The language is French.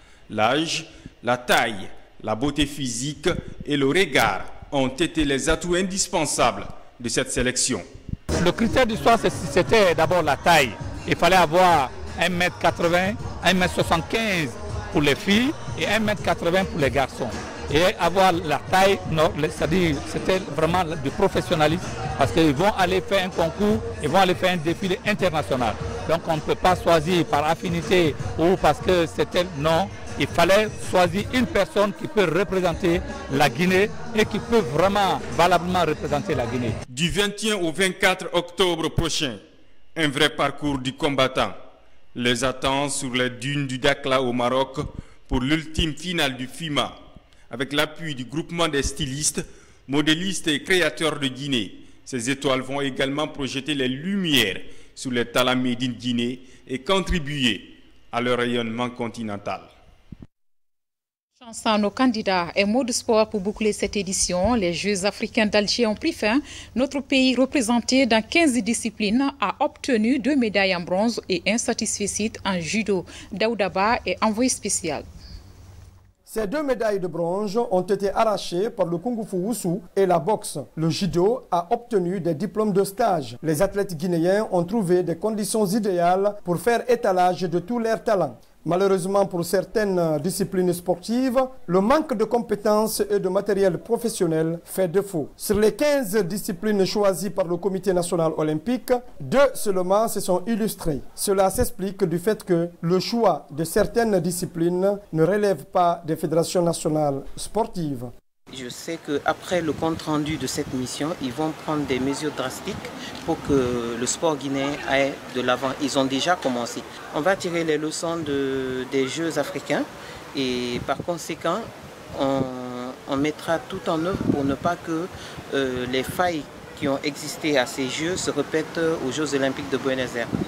L'âge, la taille, la beauté physique et le regard ont été les atouts indispensables de cette sélection. Le critère du soir, c'était d'abord la taille. Il fallait avoir 1m80, 1m75 pour les filles et 1m80 pour les garçons et avoir la taille, c'est-à-dire c'était vraiment du professionnalisme parce qu'ils vont aller faire un concours, ils vont aller faire un défilé international. Donc on ne peut pas choisir par affinité ou parce que c'était non. Il fallait choisir une personne qui peut représenter la Guinée et qui peut vraiment valablement représenter la Guinée. Du 21 au 24 octobre prochain, un vrai parcours du combattant les attend sur les dunes du Dakla au Maroc pour l'ultime finale du FIMA avec l'appui du groupement des stylistes, modélistes et créateurs de Guinée. Ces étoiles vont également projeter les lumières sur les talents made Guinée et contribuer à leur rayonnement continental. Chance à nos candidats et mots de sport pour boucler cette édition. Les Jeux africains d'Alger ont pris fin. Notre pays, représenté dans 15 disciplines, a obtenu deux médailles en bronze et un satisfait en judo. Daoudaba est envoyé spécial. Ces deux médailles de bronze ont été arrachées par le Kung Fu Wushu et la boxe. Le judo a obtenu des diplômes de stage. Les athlètes guinéens ont trouvé des conditions idéales pour faire étalage de tous leurs talents. Malheureusement pour certaines disciplines sportives, le manque de compétences et de matériel professionnel fait défaut. Sur les 15 disciplines choisies par le Comité national olympique, deux seulement se sont illustrées. Cela s'explique du fait que le choix de certaines disciplines ne relève pas des fédérations nationales sportives. Je sais qu'après le compte rendu de cette mission, ils vont prendre des mesures drastiques pour que le sport guinéen aille de l'avant. Ils ont déjà commencé. On va tirer les leçons des Jeux africains et par conséquent, on, mettra tout en œuvre pour ne pas que euh, les failles qui ont existé à ces Jeux se répètent aux Jeux olympiques de Buenos Aires.